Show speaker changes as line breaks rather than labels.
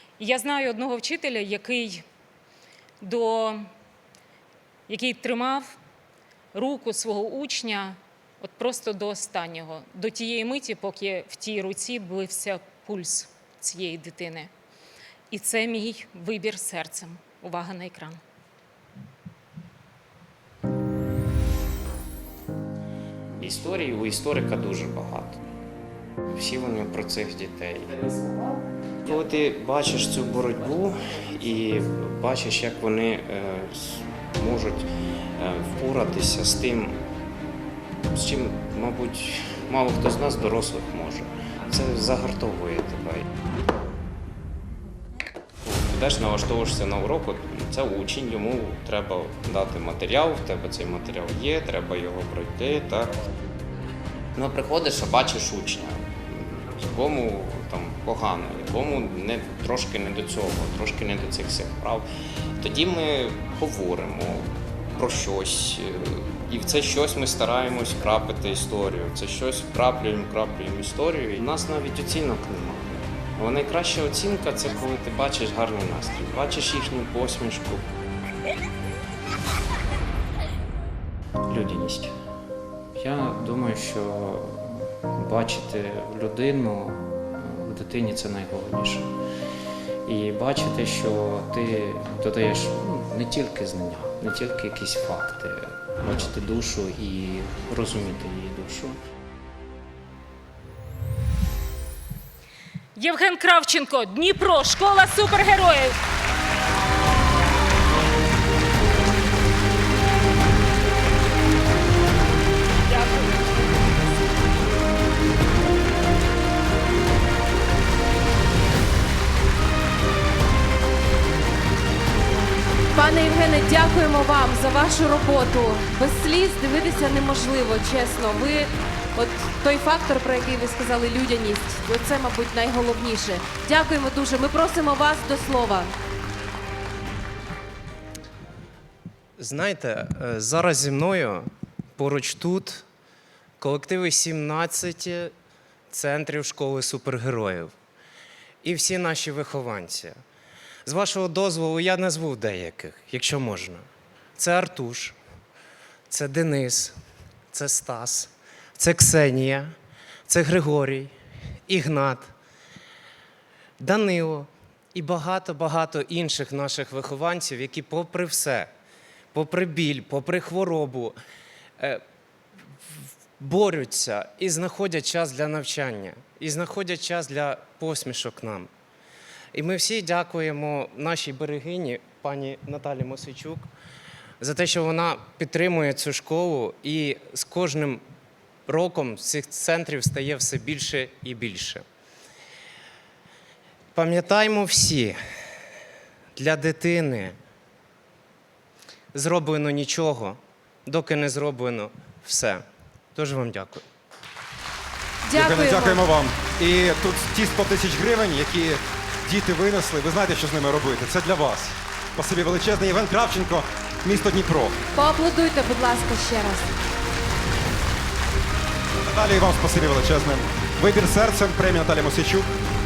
Я знаю одного вчителя, який до який тримав руку свого учня от просто до останнього, до тієї миті, поки в тій руці бився пульс цієї дитини. І це мій вибір серцем. Увага на екран.
Історій у історика дуже багато. Всі вони про цих дітей. Коли ти бачиш цю боротьбу і бачиш, як вони е, можуть е, впоратися з тим, з чим, мабуть, мало хто з нас дорослих може. Це загартовує тебе. Йдеш, налаштовуєшся на урок, це учень, йому треба дати матеріал, в тебе цей матеріал є, треба його пройти. Так? Ну, приходиш, а бачиш учня, якому там погано, якому не, трошки не до цього, трошки не до цих всіх прав. Тоді ми говоримо про щось, і в це щось ми стараємось вкрапити історію. Це щось вкраплюємо, вкраплюємо історію. В нас навіть оцінок немає. Але найкраща оцінка це коли ти бачиш гарний настрій, бачиш їхню посмішку. Людяність. Я думаю, що бачити людину в дитині це найголовніше. І бачити, що ти додаєш ну, не тільки знання, не тільки якісь факти, бачити душу і розуміти її душу.
Євген Кравченко, Дніпро, школа супергероїв.
Пане Євгене, дякуємо вам за вашу роботу. Без сліз дивитися неможливо, чесно. Ви, от той фактор, про який ви сказали, людяність, це, мабуть, найголовніше. Дякуємо дуже. Ми просимо вас до слова.
Знаєте, е, зараз зі мною
поруч тут колективи 17 центрів школи супергероїв і всі наші вихованці. З вашого дозволу я назву деяких, якщо можна. Це Артуш, це Денис, це Стас, це Ксенія, це Григорій, Ігнат, Данило і багато-багато інших наших вихованців, які, попри все, попри біль, попри хворобу, е, борються і знаходять час для навчання, і знаходять час для посмішок нам. І ми всі дякуємо нашій берегині, пані Наталі Мосичук, за те, що вона підтримує цю школу, і з кожним роком цих центрів стає все більше і більше. Пам'ятаємо всі, для дитини зроблено нічого, доки не зроблено все. Дуже вам дякую.
Дякуємо.
Дякуємо вам. І тут ті 100 тисяч гривень, які діти винесли, ви знаєте, що з ними робити. Це для вас. Спасибі величезне. Євген Кравченко, місто Дніпро.
Поаплодуйте, будь ласка, ще раз.
Наталі вам спасибі величезне. Вибір серцем, премія Наталі Мосичук.